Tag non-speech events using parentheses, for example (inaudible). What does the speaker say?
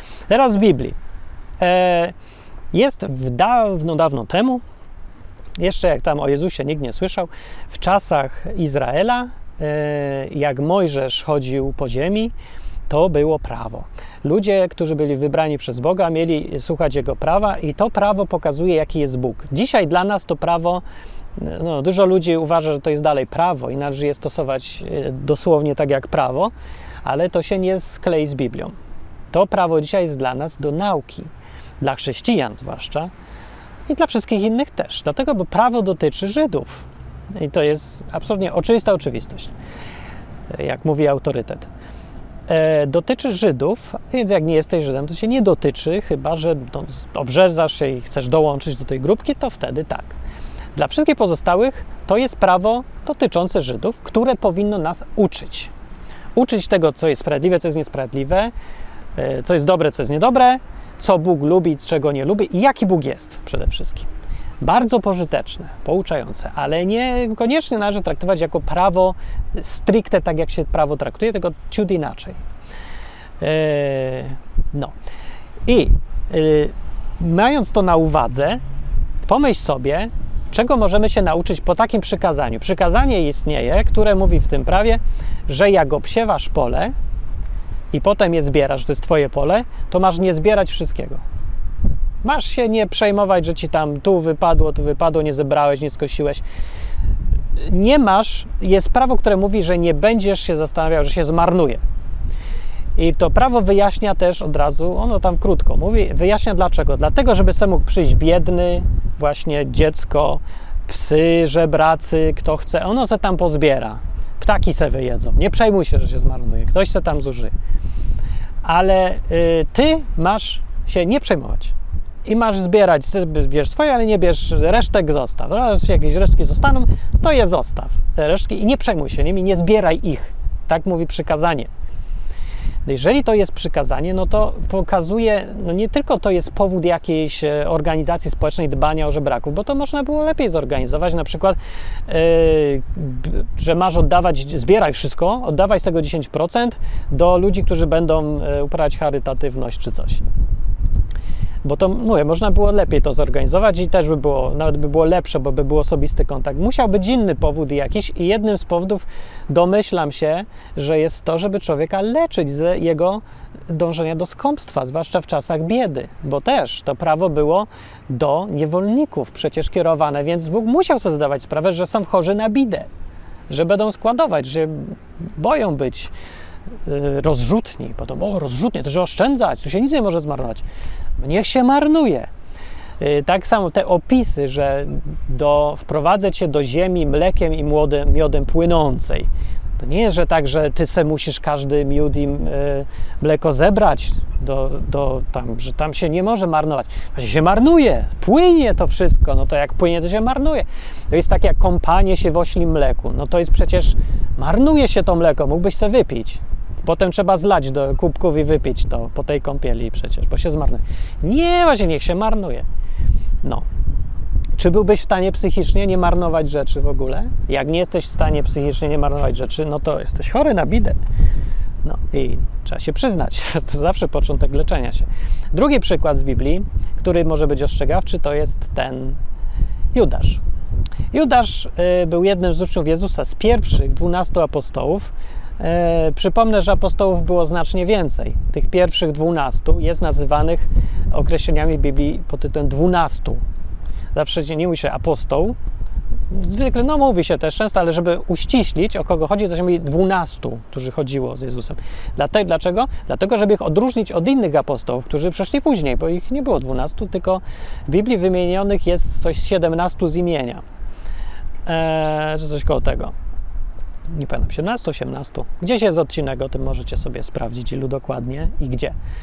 Teraz w Biblii. E, jest w dawno, dawno temu, jeszcze jak tam o Jezusie nikt nie słyszał, w czasach Izraela, e, jak Mojżesz chodził po ziemi, to było prawo. Ludzie, którzy byli wybrani przez Boga, mieli słuchać Jego prawa, i to prawo pokazuje, jaki jest Bóg. Dzisiaj dla nas to prawo, no, dużo ludzi uważa, że to jest dalej prawo i należy je stosować e, dosłownie tak jak prawo, ale to się nie sklei z Biblią. To prawo dzisiaj jest dla nas do nauki, dla chrześcijan zwłaszcza i dla wszystkich innych też. Dlatego, bo prawo dotyczy Żydów. I to jest absolutnie oczywista oczywistość, jak mówi autorytet. E, dotyczy Żydów, więc jak nie jesteś Żydem, to się nie dotyczy, chyba że no, obrzezasz się i chcesz dołączyć do tej grupki, to wtedy tak. Dla wszystkich pozostałych to jest prawo dotyczące Żydów, które powinno nas uczyć. Uczyć tego, co jest sprawiedliwe, co jest niesprawiedliwe, e, co jest dobre, co jest niedobre, co Bóg lubi, czego nie lubi i jaki Bóg jest przede wszystkim. Bardzo pożyteczne, pouczające, ale niekoniecznie należy traktować jako prawo stricte tak, jak się prawo traktuje, tylko ciut inaczej. E, no. I e, mając to na uwadze, pomyśl sobie, czego możemy się nauczyć po takim przykazaniu. Przykazanie istnieje, które mówi w tym prawie, że jak obsiewasz pole i potem je zbierasz, to jest twoje pole, to masz nie zbierać wszystkiego. Masz się nie przejmować, że ci tam tu wypadło, tu wypadło, nie zebrałeś, nie skosiłeś. Nie masz, jest prawo, które mówi, że nie będziesz się zastanawiał, że się zmarnuje. I to prawo wyjaśnia też od razu, ono tam krótko mówi, wyjaśnia dlaczego. Dlatego, żeby sobie mógł przyjść biedny, właśnie dziecko, psy, żebracy, kto chce, ono se tam pozbiera. Ptaki se wyjedzą. Nie przejmuj się, że się zmarnuje. Ktoś se tam zużyje. Ale y, ty masz się nie przejmować i masz zbierać, bierz swoje, ale nie bierz resztek, zostaw. Raz jakieś resztki zostaną, to je zostaw, te resztki i nie przejmuj się nimi, nie zbieraj ich. Tak mówi przykazanie. Jeżeli to jest przykazanie, no to pokazuje, no nie tylko to jest powód jakiejś e, organizacji społecznej dbania o żebraków, bo to można było lepiej zorganizować, na przykład, yy, że masz oddawać, zbieraj wszystko, oddawaj z tego 10% do ludzi, którzy będą e, uprawiać charytatywność czy coś bo to mówię, można było lepiej to zorganizować i też by było, nawet by było lepsze, bo by był osobisty kontakt. Musiał być inny powód jakiś i jednym z powodów domyślam się, że jest to, żeby człowieka leczyć z jego dążenia do skąpstwa, zwłaszcza w czasach biedy, bo też to prawo było do niewolników przecież kierowane, więc Bóg musiał sobie zdawać sprawę, że są chorzy na bidę, że będą składować, że boją być y, rozrzutni, potem o rozrzutnie, to że oszczędzać, tu się nic nie może zmarnować. Niech się marnuje. Y, tak samo te opisy, że do, wprowadzę cię do ziemi mlekiem i młodem, miodem płynącej. To nie jest, że tak, że ty se musisz każdy miód i y, mleko zebrać, do, do tam, że tam się nie może marnować. Właśnie się marnuje, płynie to wszystko. No to jak płynie, to się marnuje. To jest tak jak kąpanie się w oślim mleku. No to jest przecież, marnuje się to mleko, mógłbyś se wypić. Potem trzeba zlać do kubków i wypić to po tej kąpieli przecież, bo się zmarnuje. Nie, właśnie niech się marnuje. No. Czy byłbyś w stanie psychicznie nie marnować rzeczy w ogóle? Jak nie jesteś w stanie psychicznie nie marnować rzeczy, no to jesteś chory na bidę. No i trzeba się przyznać, (laughs) to zawsze początek leczenia się. Drugi przykład z Biblii, który może być ostrzegawczy, to jest ten Judasz. Judasz y, był jednym z uczniów Jezusa, z pierwszych dwunastu apostołów. E, przypomnę, że apostołów było znacznie więcej. Tych pierwszych dwunastu jest nazywanych określeniami w Biblii pod tytułem dwunastu. Zawsze nie mówi się apostoł. Zwykle, no mówi się też często, ale żeby uściślić, o kogo chodzi, to się mówi dwunastu, którzy chodziło z Jezusem. Dlatego, dlaczego? Dlatego, żeby ich odróżnić od innych apostołów, którzy przeszli później, bo ich nie było dwunastu, tylko w Biblii wymienionych jest coś siedemnastu z imienia. Eee, czy coś koło tego. Nie pamiętam, 17, 18. Gdzieś jest odcinek, o tym możecie sobie sprawdzić, ilu dokładnie i gdzie.